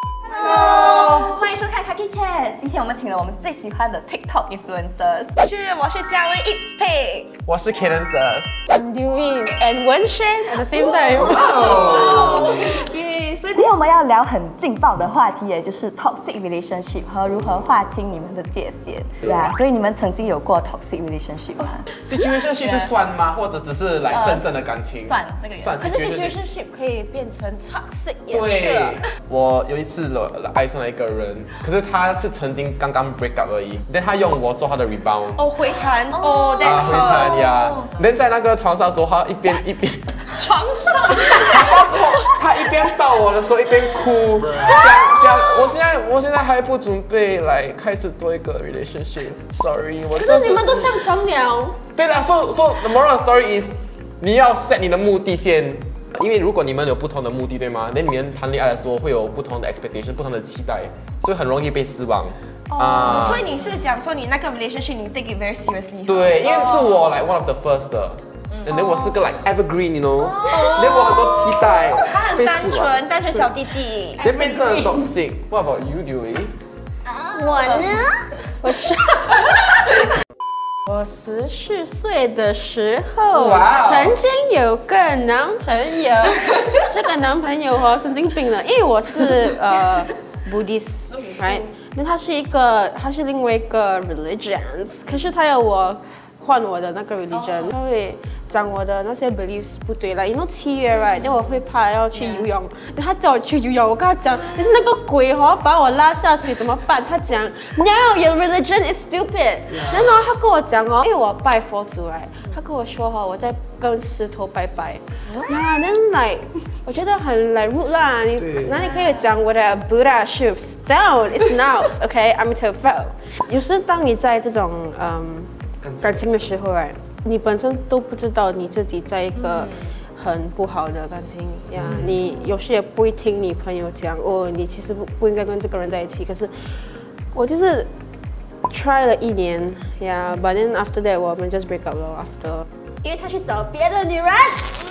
Hello，欢迎收看 Kaki Chat。今天我们请了我们最喜欢的 TikTok influencers。是，我是嘉威 It's Pig。我是 Sus。I'm Dewey and Wen Shen at the same time。耶！所以今天我们要聊很劲爆的话题，也就是 toxic relationship 和如何划清你们的界限。对啊，所以你们曾经有过 toxic relationship 吗？Situationship 是算吗？或者只是来真正的感情？算那个也算。可是 situationship 可以变成 toxic 也是我有一次了爱上了一个人，可是他是曾经刚刚 break up 而已，但他用我做他的 rebound。哦，回弹哦，that 啊，回弹。呀！但在那个床上的时候，他一边一边，床上。他抱着我，他一边抱我的时候一边哭，这样这样。我现在我现在还不准备来开始多一个 relationship，sorry，我可就是你们都上床了。对啦，so so the moral story is，你要 set 你的目的先，因为如果你们有不同的目的，对吗？那你们谈恋爱的时候会有不同的 expectation，不同的期待，所以很容易被失望。啊、所以你是讲说你那个 relationship 你 take it very seriously？对，因为是我 like one of the first 的，然后我是个 like evergreen，you know，然后我很多期待，他很单纯，单纯小弟弟。然后变成了 toxic。What about you, Dewey？我呢？我是。我十四岁的时候曾经有个男朋友，这个男朋友哦神经病了，因为我是呃 Buddhist，right？那他是一个，他是另外一个 religions，可是他要我换我的那个 religion，他会讲我的那些 beliefs 不对了，因为七月 right，那我会怕要去游泳，那他叫我去游泳，我跟他讲，可是那个鬼哦把我拉下水怎么办？他讲 No，your religion is stupid。然后他跟我讲哦，因为我拜佛祖来，他跟我说哈，我在跟石头拜拜。呀，那 like 我觉得很 like rude 啦，你哪里可以讲我的 Buddha shifts down？It's not，OK？I'm too far。有时当你在这种嗯感情的时候哎，你本身都不知道你自己在一个很不好的感情呀，你有时也不会听你朋友讲哦，你其实不不应该跟这个人在一起，可是我就是 try 了一年呀，but then after that 我们 just break up 了，after。因为他去找别的女人。